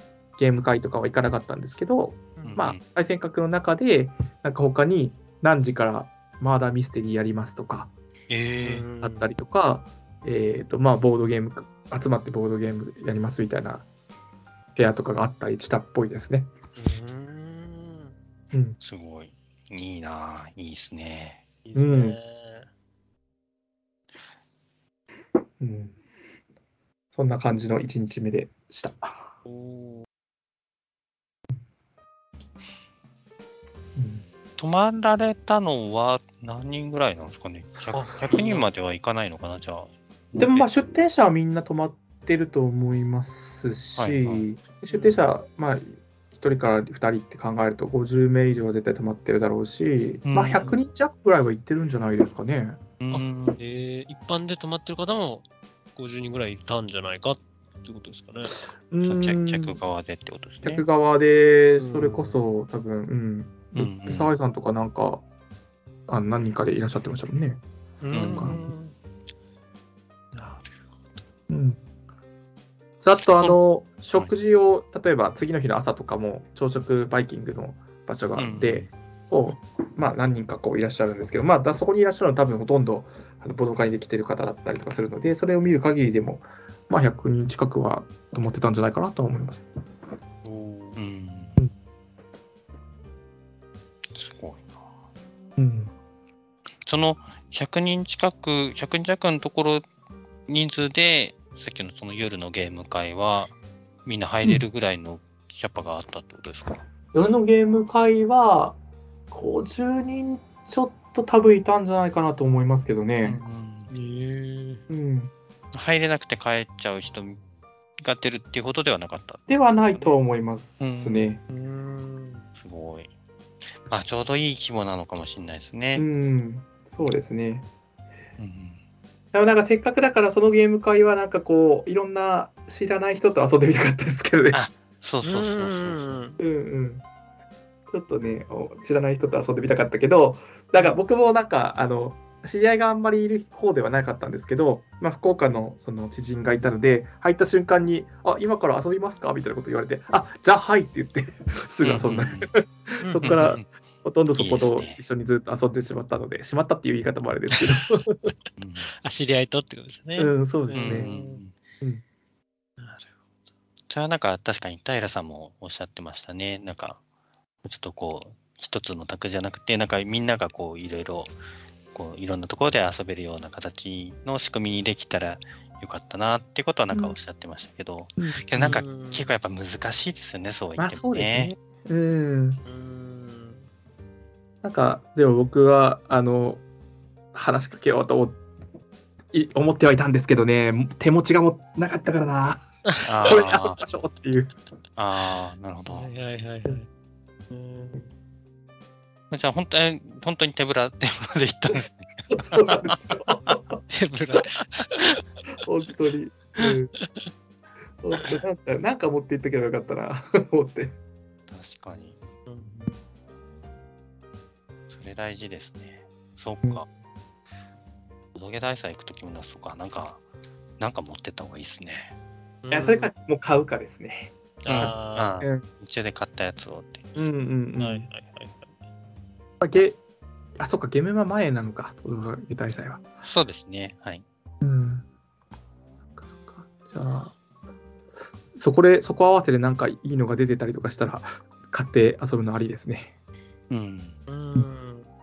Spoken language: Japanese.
ゲーム会とかは行かなかったんですけど、うんまあ、対戦格の中で、なんか他に何時からマーダーミステリーやりますとか、ええあったり。りとか、えっと、まあ、ボードゲーム、集まってボードゲームやりますみたいなペアとかがあったりしたっぽいですね。うん。うん。すごい。いいなあいいですね。いいですうんね。うん、そんな感じの1日目でした。おーうん泊まられたのは何人ぐらいなんですかね 100, 100人まではいかないのかなじゃあ。でもまあえ出店者はみんな泊まってると思いますし、はいはい出店者、まあ、1人から2人って考えると50名以上は絶対泊まってるだろうし、うんまあ、100人弱ぐらいは行ってるんじゃないですかね。うーんえー一般で泊まってる方も50人ぐらいいたんじゃないかってことですかね。うん客客側でってことですね客。側で、それこそ多分、ううんん、沢井さんとかなんか、あ何人かでいらっしゃってましたもんね。うんん。なるうんあとあの食事を例えば次の日の朝とかも朝食バイキングの場所があって、をまあ、何人かこういらっしゃるんですけど、まあ、だそこにいらっしゃるのは多分ほとんどあのボド会で来てる方だったりとかするのでそれを見る限りでも、まあ、100人近くはと思ってたんじゃないかなと思います。ほど。おーうんうんすごいな。うんその100人近く、100人弱のところ人数で、さっきのその夜のゲーム会は、みんな入れるぐらいのキャパがあったってことですか、夜のゲーム会は50人ちょっと多分いたんじゃないかなと思いますけどね。ええ。うん、入れなくて帰っちゃう人が出るっていうほどではなかった。ではないとは思いますね。うん。すごい。まあ、ちょうどいい規模なのかもしれないですうね。ん、そうですね。うんでもなんかせっかくだからそのゲーム会はなんかこういろんな知らない人と遊んでみたかったですけどね。あそうそうそうそう。ん。うんうん。ちょっとねお知らない人と遊んでみたかったけどなんか僕もなんかあの知り合いがあんまりいる方ではなかったんですけど、まあ、福岡のその知人がいたので入った瞬間に「あ今から遊びますか?」みたいなこと言われて「あじゃあはい」って言って すぐ遊んだ、ううんそっからうんほとんどそこいいとですね一緒にずっと遊んでしまったのでしまったっていう言い方もあれですけど、うんあ、知り合いとってことですね。うん、そうですうんね。うんなるそれはなんか確かに平さんもおっしゃってましたね。なんかちょっとこう一つの卓じゃなくてなんかみんながこういろいろこういろんなところで遊べるような形の仕組みにできたらよかったなってことはなんかおっしゃってましたけど、うんけどなんかうん結構やっぱ難しいですよねそうま言っあてそもうですね。ね。うんうん。なんか、でも僕は、あの、話しかけようと思い思ってはいたんですけどね、手持ちがもうなかったからな、あ これで遊びーましょうっていう。 あーなるほはど。いはいはいはい。うん。じゃあ本当に本当に手ぶら手ぶらで行ったんですね。そうなんですよ、手ぶら。本当に。うん本当なんかなんか持って行っとけばよかったな、思って。確かにうんそれ大事ですね。そっか。おどげ大祭行くときもな、そっか、なんか、なんか持ってった方がいいですね。いやそれか、もう買うかですね。あああうん一応で買ったやつをって。うんうんあ、うん。はいはいはい。ゲあ、そっか、ゲメマ前なのか、ゲ大祭は。そうですね。はい。うん。そっかそっか。じゃあ、そこで、そこ合わせでなんかいいのが出てたりとかしたら、 買って遊ぶのありですね。うん。うん。